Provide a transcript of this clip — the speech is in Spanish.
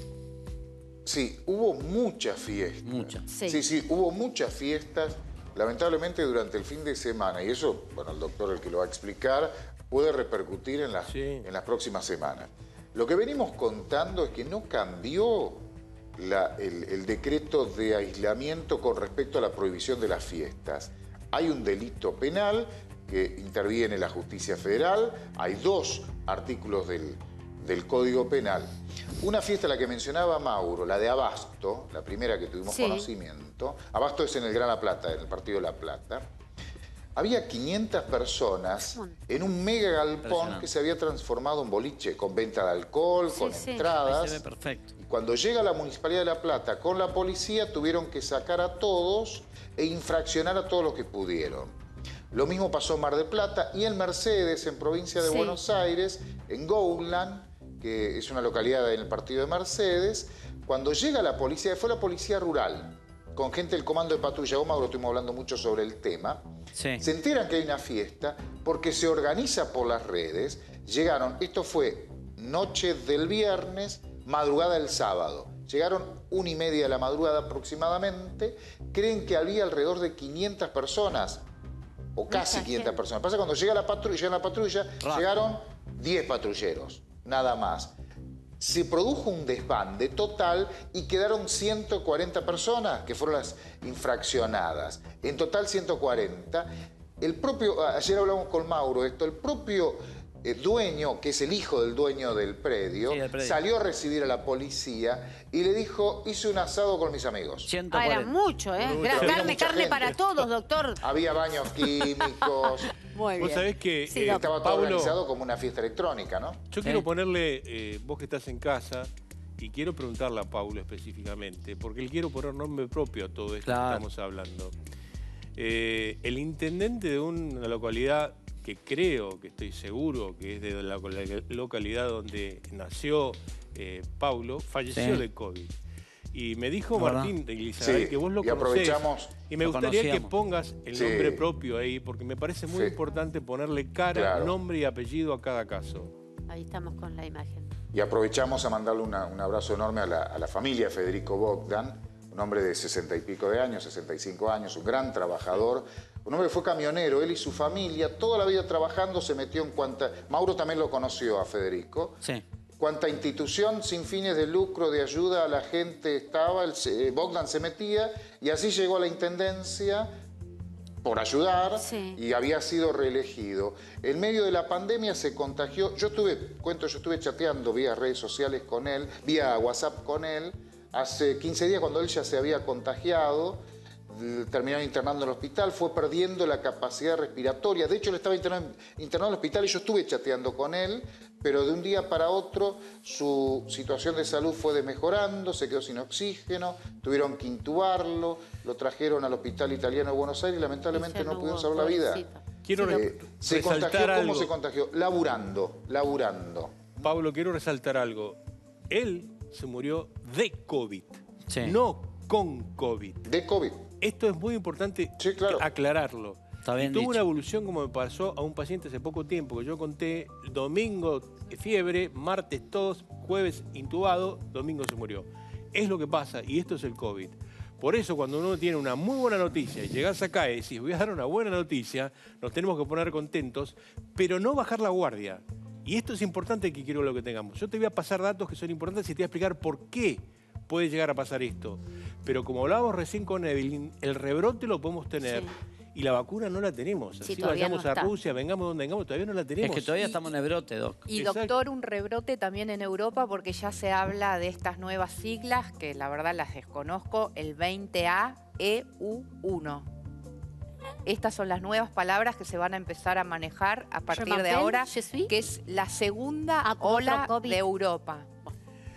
Sí, hubo muchas fiestas. Muchas. Sí. sí, sí, hubo muchas fiestas. Lamentablemente durante el fin de semana, y eso, bueno, el doctor el que lo va a explicar, puede repercutir en las, en las próximas semanas. Lo que venimos contando es que no cambió la- el, el decreto de aislamiento con respecto a la prohibición de las fiestas. Hay un delito penal que interviene la justicia federal, hay dos artículos del, del Código Penal. Una fiesta, la que mencionaba Mauro, la de Abasto, la primera que tuvimos Sí. conocimiento. Abasto es en el Gran La Plata, en el partido de La Plata. Había 500 personas en un mega galpón que se había transformado en boliche, con venta de alcohol, con sí. entradas. Ahí se ve perfecto. Y cuando llega la Municipalidad de La Plata con la policía, tuvieron que sacar a todos e infraccionar a todos los que pudieron. Lo mismo pasó en Mar del Plata y en Mercedes, en provincia de Sí. Buenos Aires, en Gouland, que es una localidad en el partido de Mercedes. Cuando llega la policía, fue la policía rural, con gente del comando de patrulla, vos Mauro, estuvimos hablando mucho sobre el tema. Sí. Se enteran que hay una fiesta porque se organiza por las redes. Llegaron, esto fue noche del viernes, madrugada del sábado. Llegaron una y media de la madrugada aproximadamente. Creen que había alrededor de 500 personas, o casi 500 personas. Pasa que cuando llega la patrulla, llega la patrulla llegaron 10 patrulleros, nada más. Se produjo un desbande total y quedaron 140 personas que fueron las infraccionadas. En total 140. El propio, ayer hablamos con Mauro esto, el propio eh, dueño, que es el hijo del dueño del predio, Sí, del predio. salió a recibir a la policía y le dijo, hice un asado con mis amigos. Ah, era mucho, ¿eh? Mucho. Carne, carne para todos, doctor. Había baños químicos. Muy Vos bien. sabés que, Sí, eh. Estaba todo organizado como una fiesta electrónica, ¿no? Yo quiero ponerle, eh, vos que estás en casa, y quiero preguntarle a Paulo específicamente, porque él quiero poner nombre propio a todo esto Claro. que estamos hablando. Eh, el intendente de una localidad que creo, que estoy seguro que es de la local- localidad donde nació eh, Paulo, falleció Sí. de COVID. Y me dijo ¿Verdad? Martín de Elizabeth Sí, que vos lo y conocés. aprovechamos- Y me Lo gustaría que pongas el Sí. nombre propio ahí, porque me parece muy Sí. importante ponerle cara, Claro. nombre y apellido a cada caso. Ahí estamos con la imagen. Y aprovechamos a mandarle una- un abrazo enorme a la, a la familia Federico Bogdan, un hombre de sesenta y pico de años, 65 años, un gran trabajador. Un hombre que fue camionero, él y su familia, toda la vida trabajando, se metió en cuanta... Mauro también lo conoció a Federico. Sí. Cuanta institución sin fines de lucro, de ayuda a la gente estaba, él se- Bogdan se metía y así llegó a la intendencia por ayudar y había sido reelegido. En medio de la pandemia se contagió, yo estuve, cuento, yo estuve chateando vía redes sociales con él, vía WhatsApp con él, hace 15 días cuando él ya se había contagiado, terminaron internando en el hospital, fue perdiendo la capacidad respiratoria, de hecho él estaba internado, internado en el hospital y yo estuve chateando con él, pero de un día para otro su situación de salud fue desmejorando, se quedó sin oxígeno, tuvieron que intubarlo, lo trajeron al hospital italiano de Buenos Aires y lamentablemente no pudieron salvar la vida. Quiero Eh, se resaltar contagió, ¿cómo se contagió? Laburando, laburando. Pablo, quiero resaltar algo. Él se murió de COVID, Sí. no con COVID. De COVID. Esto es muy importante aclararlo. Está bien Y tuvo dicho. una evolución como me pasó a un paciente hace poco tiempo, que yo conté, domingo fiebre, martes tos, jueves intubado, domingo se murió. Es lo que pasa y esto es el COVID. Por eso cuando uno tiene una muy buena noticia y llegás acá y decís, voy a dar una buena noticia, nos tenemos que poner contentos, pero no bajar la guardia. Y esto es importante que quiero lo que tengamos. Yo te voy a pasar datos que son importantes y te voy a explicar por qué puede llegar a pasar esto. Pero como hablábamos recién con Evelyn, el rebrote lo podemos tener y la vacuna no la tenemos. Sí, Así vayamos no a. Rusia, vengamos donde vengamos, todavía no la tenemos. Es que todavía estamos en brote, Doc. Y Exacto. doctor, un rebrote también en Europa porque ya se habla de estas nuevas siglas que la verdad las desconozco, el 20A EU1. Estas son las nuevas palabras que se van a empezar a manejar a partir de ahora, que es la segunda Ah, ola de Europa.